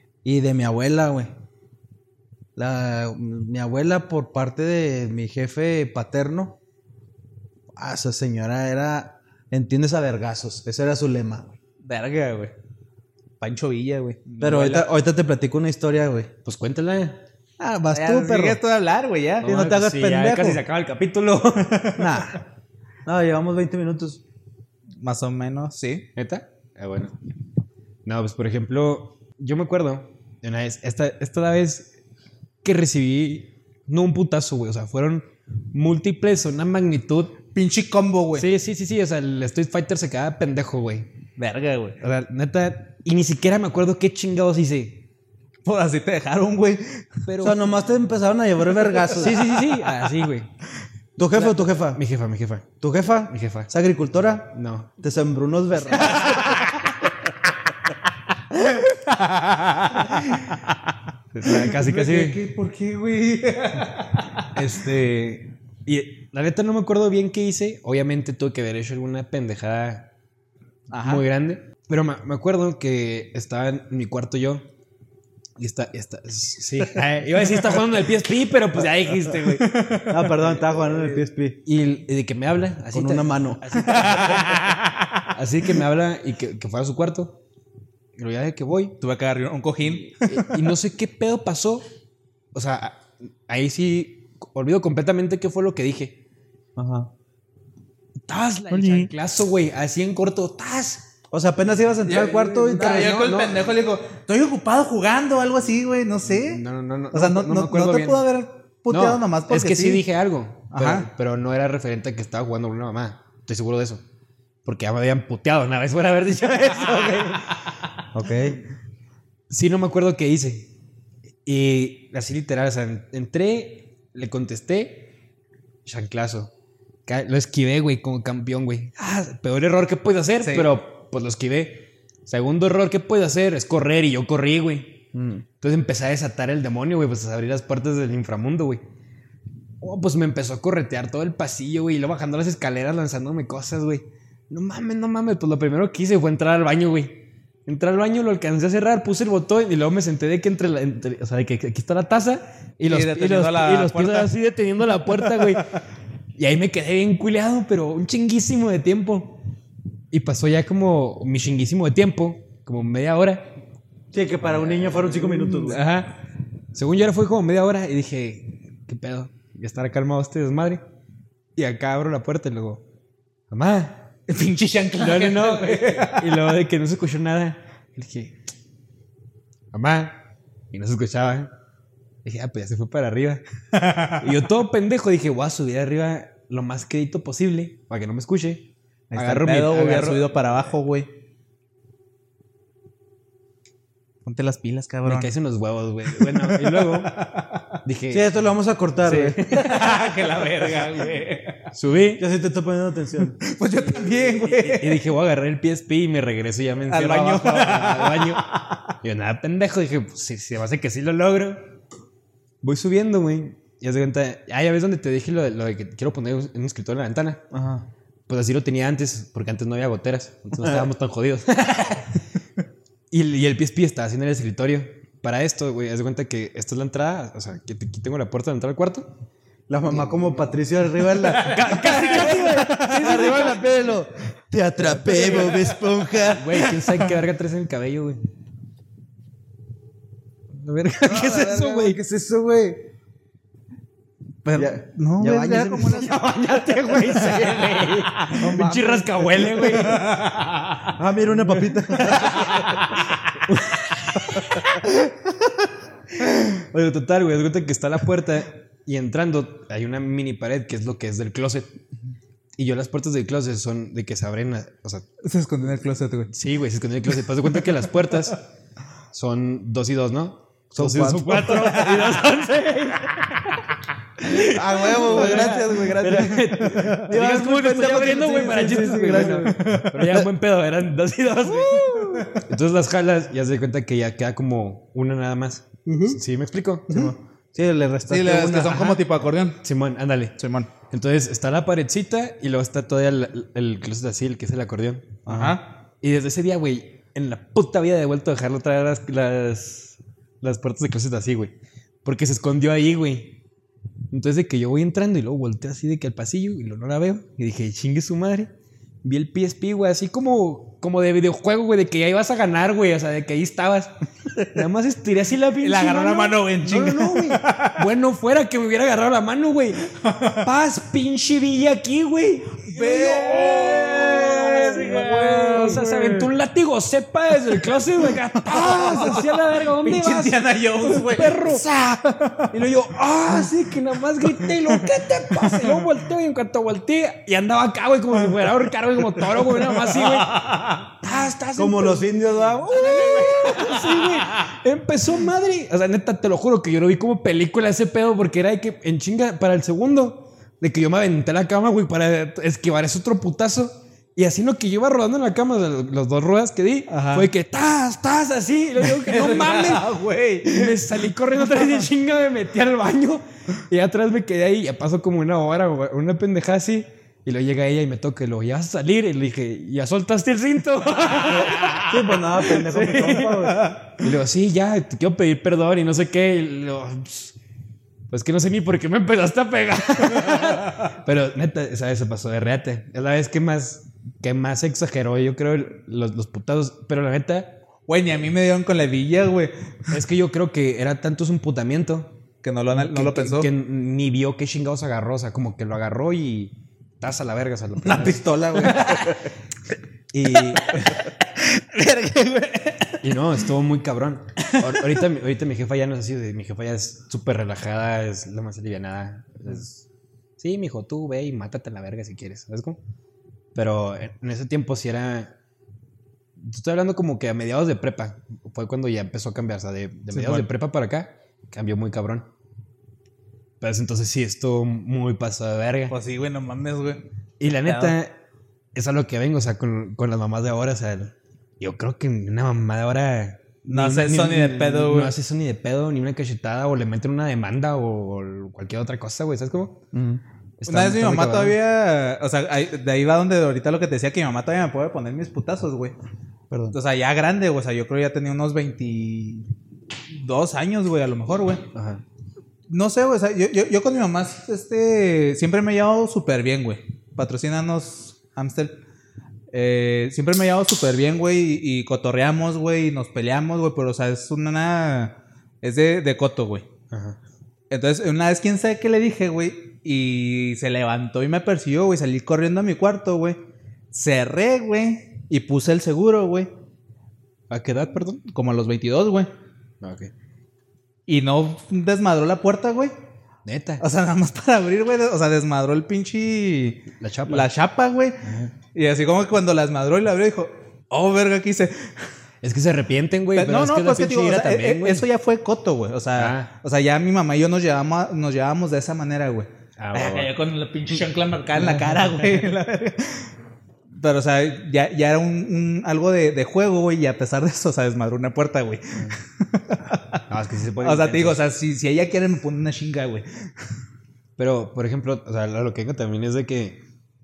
y de mi abuela, güey. La, mi abuela por parte de mi jefe paterno, Ah, esa señora era. Entiendes a vergazos. Ese era su lema, güey. Verga, güey. Pancho Villa, güey. Pero ahorita, ahorita te platico una historia, güey. Pues cuéntala. Ah, vas Ya, tú, perro. sigues tú de hablar, güey, ya. no mames, te hagas pues ya pendejo. casi se acaba el capítulo. Nah. No, llevamos 20 minutos. Más o menos, sí. ¿Neta? Ah, bueno. No, pues por ejemplo, yo me acuerdo de una vez, esta, esta vez que recibí, no un putazo, güey, o sea, fueron múltiples, una magnitud. Pinche combo, güey. Sí, sí, sí, sí, o sea, el Street Fighter se quedaba pendejo, güey. Verga, güey. O sea, neta, y ni siquiera me acuerdo qué chingados hice. pues, Por así te dejaron, güey. Pero. O sea, nomás te empezaron a llevar vergazos. sí, sí, sí, sí, así, güey. ¿Tu jefe o tu jefa? Mi jefa, mi jefa, ¿Tu jefa? mi jefa. ¿Es agricultora? No. Te sembró unos vergazos. O sea, Casi, casi. ¿Por qué, güey? Este. Y la neta no me acuerdo bien qué hice. Obviamente tuve que haber hecho alguna pendejada Ajá. muy grande. Pero me, me acuerdo que estaba en mi cuarto yo. Y está, está, sí. Eh, Iba a decir, está jugando en el PSP, pero pues ya dijiste, güey. ah, perdón, estaba jugando en el PSP. Y, y de que me habla. Así Con te- una mano. Así que me habla y que, que fue a su cuarto. Pero ya de que voy. Tuve que agarrar un cojín. Y, y no sé qué pedo pasó. O sea, a- ahí sí olvido completamente qué fue lo que dije. Ajá. Taz, la del Oli. chanclazo, güey. Así en corto, Taz. O sea, apenas ibas a entrar al cuarto y te... Ah, yo no, con el no. pendejo le digo, estoy ocupado jugando o algo así, güey. No sé. No, no, no, no. O sea, no, no no, me no acuerdo te bien. pudo haber puteado nomás porque Es que sí, dije algo. pero- Ajá. Pero, no era referente a que estaba jugando con una mamá. Estoy seguro de eso. Porque ya me habían puteado una vez por haber dicho eso, güey. Ok. Sí, no me acuerdo qué hice. Y así literal, o sea, en- entré, le contesté, chanclazo. Ca- Lo esquivé, güey, como campeón, güey. Ah, peor error que puedes hacer, Sí. pero pues lo esquivé. Segundo error que puedes hacer es correr y yo corrí, güey. Mm. Entonces empecé a desatar el demonio, güey, pues a abrir las puertas del inframundo, güey. Oh, pues me empezó a corretear todo el pasillo, güey, y luego bajando las escaleras lanzándome cosas, güey. No mames, no mames, pues lo primero que hice fue entrar al baño, güey. Entré al baño, lo alcancé a cerrar, puse el botón y luego me senté de que entre la. entre- o sea, de que aquí está la taza y los, y los, deteniendo la y los pies puerta. así deteniendo la puerta, güey. Y ahí me quedé bien culeado, pero un chinguísimo de tiempo. Y pasó ya como mi chinguísimo de tiempo, como media hora. Sí, que para un niño fueron 5 minutos. güey. Ajá. Según yo, era fue como media hora y dije, ¿qué pedo? Ya estará calmado este desmadre. Y acá abro la puerta y luego, mamá. Pinche No, chancla. no, no. y luego de que no se escuchó nada, dije, mamá. Y no se escuchaba. Dije, ah, pues ya se fue para arriba. y yo todo pendejo dije, voy a subir arriba lo más quedito posible para que no me escuche. Ahí está Agarro el mi- pedo, güey. agarro- subido para abajo, güey. Ponte las pilas, cabrón. Me caes en los huevos, güey. Bueno, y luego dije, Sí, esto lo vamos a cortar, güey. que la verga, güey. subí. Yo sí te estoy poniendo atención. Pues yo también, güey. Y dije, voy a agarrar el PSP y me regreso y ya me encierro baño. abajo, al baño. Y yo, nada, pendejo. Dije, pues, si se me hace que sí lo logro. Voy subiendo, güey. Y haz de cuenta, ah, ya ves donde te dije lo de, lo de que quiero poner un un escritorio en la ventana. Ajá. Pues así lo tenía antes, porque antes no había goteras. Entonces no estábamos tan jodidos. y, y el PSP estaba haciendo el escritorio. Para esto, güey, haz de cuenta que esta es la entrada. O sea, que aquí tengo la puerta de entrar al cuarto. La mamá como Patricio arriba en la... arriba en la pelo. Te atrapé, Bob Esponja. Güey, quién sabe qué verga traes en el cabello, güey. La verga, ¿qué es eso, güey? ¿Qué es eso, güey? Pero, Ya- no, ya güey, bañes era en como el- unas- Bañate, güey. Sí, güey. Un chirrascahuele, güey. Ah, mira, una papita. Oye, total, güey. haz de cuenta que está la puerta y entrando hay una mini pared que es lo que es del closet. Y yo las puertas del closet son de que se abren, a- o sea, Se escondió en el closet, güey. Sí, güey, se escondió en el closet. Te das cuenta que las puertas son dos y dos, ¿no? Son Dos y dos cuatro. son cuatro y dos son seis. A huevo, güey. Gracias, güey. Gracias. Te digas cómo te estoy abriendo, güey, para chistes, güey. Bueno, Pero ya buen pedo, eran dos y dos, güey. Entonces las jalas y haz de cuenta que ya queda como una nada más. ¿Sí me explico? Sí, le restaste Sí, las una. Pues, que son como tipo acordeón. Simón, ándale. Simón. Entonces está la paredcita y luego está todavía el, el closet así, el que es el acordeón. Ajá. Y desde ese día, güey, en la puta vida he vuelto a dejarlo traer las, las, las puertas de closet así, güey. Porque se escondió ahí, güey. Entonces de que yo voy entrando y luego volteé así de que al pasillo y luego no la veo. Y dije, chingue su madre. Vi el PSP, güey, así como, como de videojuego, güey, de que ya ibas a ganar, güey. O sea, de que ahí estabas. Nada más estiré así la pinche la agarró la mano, güey, en No, chinga. No, no, güey. Bueno, fuera que me hubiera agarrado la mano, güey. Paz, pinche villa aquí, güey. Verga, güey. O sea, se aventó un látigo sepa desde el closet, güey. acá, ¡tas! Así a la verga, ¿dónde Pinche vas? Indiana Jones, güey. perro. Y luego yo, ah, sí, que nada más grité y lo ¿qué te pasa? Y luego volteo y en cuanto volteé, y andaba acá, güey, como si fuera a ahorcar, güey, como toro, güey, nada más así, güey. Tas, tas, Como empe- los indios, ¿verdad? ¡Uh! Sí, güey. Empezó madre. O sea, neta, te lo juro que yo lo vi como película ese pedo porque era de que en chinga para el segundo, de que yo me aventé a la cama, güey, para esquivar ese otro putazo. Y así lo que yo iba rodando en la cama, de las dos ruedas que di, Ajá. fue que tas, tas, así. Y luego yo que no mames. Ah, güey. Y me salí corriendo atrás de chinga, me metí al baño y atrás me quedé ahí. Ya pasó como una hora, güey, una pendejada así. Y luego llega ella y me toca, y luego ya vas a salir. Y le dije, ya soltaste el cinto. Sí, pues nada, pendejo mi compa, güey. Y le digo, sí, ya, te quiero pedir perdón y no sé qué. Y le digo, "Ps, pues que no sé ni por qué me empezaste a pegar. Pero neta, esa vez se pasó de reate. Es la vez que más, que más exageró, yo creo, el- los, los putados. Pero la neta, Güey, ni a mí me dieron con la villa, güey. es que yo creo que era tanto su emputamiento Que no lo, anal- no que- lo que- pensó. Que, ni vio qué chingados agarró. O sea, como que lo agarró y taza la verga. O sea, lo Una pistola, güey. Y. y no, estuvo muy cabrón. Ahor- Ahorita, mi- ahorita mi jefa ya no es así. de- Mi jefa ya es súper relajada, es la más alivianada. Es, sí, mijo, tú ve y mátate a la verga si quieres. ¿Sabes cómo? Pero en ese tiempo sí era. te Estoy hablando como que a mediados de prepa. Fue cuando ya empezó a cambiar. O sea, de, de mediados de bueno. prepa para acá, cambió muy cabrón. Pero ese entonces sí, estuvo muy pasado de verga. Pues sí, güey, no mames, güey. Y la neta, es a lo que vengo, o sea, con, con las mamás de ahora, o sea, yo creo que una mamá de ahora... No hace eso ni de pedo, güey. No hace eso ni de pedo, ni una cachetada, o le meten una demanda, o, o cualquier otra cosa, güey, ¿sabes cómo? Está- Una vez mi está muy mamá cabrón. todavía, o sea, ahí- de ahí va donde ahorita lo que te decía, que mi mamá todavía me puede poner mis putazos, güey. Perdón. O sea, ya grande, güey. O sea, yo creo que ya tenía unos 22 años, güey, a lo mejor, güey. Ajá. No sé, güey. O sea, yo, yo, yo con mi mamá, este, siempre me he llevado súper bien, güey. Patrocínanos, Amstel. Eh, siempre me he llevado súper bien, güey. Y, y cotorreamos, güey. Y nos peleamos, güey. Pero, o sea, es una. Es de, de coto, güey. Ajá. Entonces, una vez, quién sabe qué le dije, güey. Y se levantó y me persiguió, güey. Salí corriendo a mi cuarto, güey. Cerré, güey. Y puse el seguro, güey. ¿A qué edad, perdón? Como a los 22, güey. Ah, ok. Y no desmadró la puerta, güey. Neta, O sea, nada más para abrir, güey. O sea, desmadró el pinche. la chapa. La chapa, güey. Y así como que cuando la desmadró y la abrió, dijo, oh, verga, ¿qué hice? Es que se arrepienten, güey. pero no, es no, que es la pues que pinche digo, o ira sea, eh, también, eh, güey. eso ya fue coto, güey. O sea, Ah. o sea, ya mi mamá y yo nos llevamos, nos llevamos de esa manera, güey. Ah, Ay, va, va. yo con la pinche chancla marcada en la cara, güey. la verga. Pero, o sea, ya, ya era un, un- algo de, de juego, güey, y a pesar de eso, o sea, desmadró una puerta, güey. No, es que sí se pone O sea, te digo, intenso. o sea, si, si ella quiere me pone una chinga, güey. Pero, por ejemplo, o sea, lo que digo también es de que...